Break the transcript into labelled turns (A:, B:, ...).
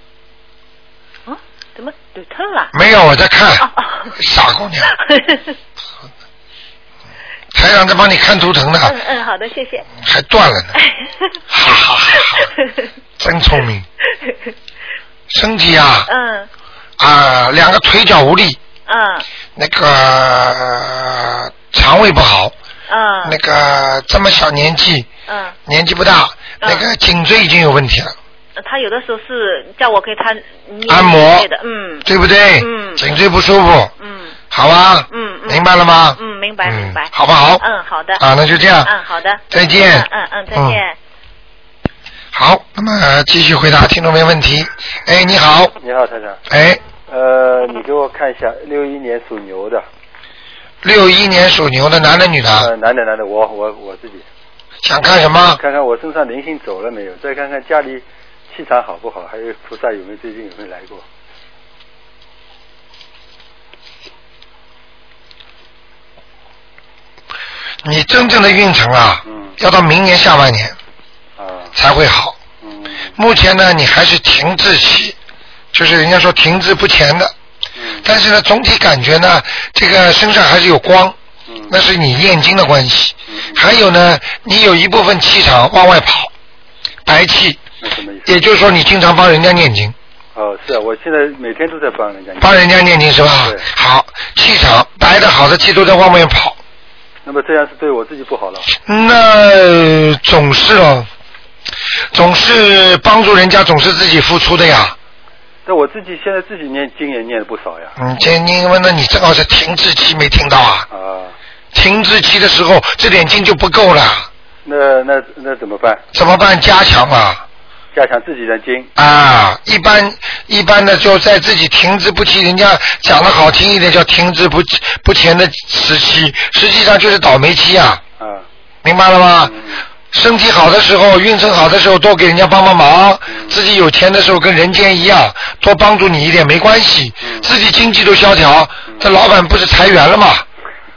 A: 嗯，怎么啊堵特了？
B: 没有我在看
A: 哦哦
B: 傻姑娘，台长在帮你看图腾呢，
A: 嗯嗯，好的，谢谢。哎
B: 还断了呢，哈哈 哈哈，真聪明。身体啊
A: 嗯
B: 啊，两个腿脚无力，
A: 嗯
B: 那个呃肠胃不好，
A: 嗯
B: 那个这么小年纪，
A: 嗯，
B: 年纪不大，那个颈椎已经有问题了，
A: 他有的时候是叫我给他捏
B: 按摩
A: 之类的，嗯，
B: 对不对？
A: 嗯，
B: 颈椎不舒服，
A: 嗯
B: 好吧？
A: 嗯，嗯
B: 明白了吗？
A: 嗯，明白
B: 嗯
A: 明白，
B: 好不好
A: 嗯，好的。
B: 啊那就这样
A: 嗯，好的。
B: 再见
A: 嗯嗯嗯，再
B: 嗯
A: 见。
B: 好，那么呃继续回答听众没问题。哎，你好，
C: 你好，台长。
B: 哎，
C: 呃，你给我看一下，六一年属牛的。
B: 六一年属牛的，男的女的？
C: 呃，男的，男的，我我我自己。
B: 想看什么？
C: 看看我身上灵性走了没有？再看看家里气场好不好？还有菩萨有没有最近有没有来过？
B: 你真正的运程啊，
C: 嗯
B: 要到明年下半年才会好。目前呢，你还是停滞期，就是人家说停滞不前的。但是呢，总体感觉呢，这个身上还是有光，那是你念经的关系。还有呢，你有一部分气场往外跑，白气，也就是说你经常帮人家念经，
C: 哦，是啊，我现在每天都在帮人家。
B: 帮人家念经是吧？好，气场白的好的气都在往外跑，
C: 那么这样是对我自己不好了。
B: 那总是哦，总是帮助人家，总是自己付出的呀。
C: 但我自己现在自己念经也念了不少呀。
B: 嗯，这因为呢，你正好是停滞期，没听到啊？
C: 啊，
B: 停滞期的时候，这点劲就不够了，
C: 那那那怎么办？
B: 怎么办？加强啊！
C: 加强自己的经。
B: 啊，一般一般的就在自己停滞不前，人家讲的好听一点叫停滞不不前的时期，实际上就是倒霉期啊，
C: 啊，嗯
B: 明白了吗？身体好的时候，运程好的时候，多给人家帮帮忙。自己有钱的时候，跟人间一样，多帮助你一点没关系。自己经济都萧条，这老板不是裁员了吗？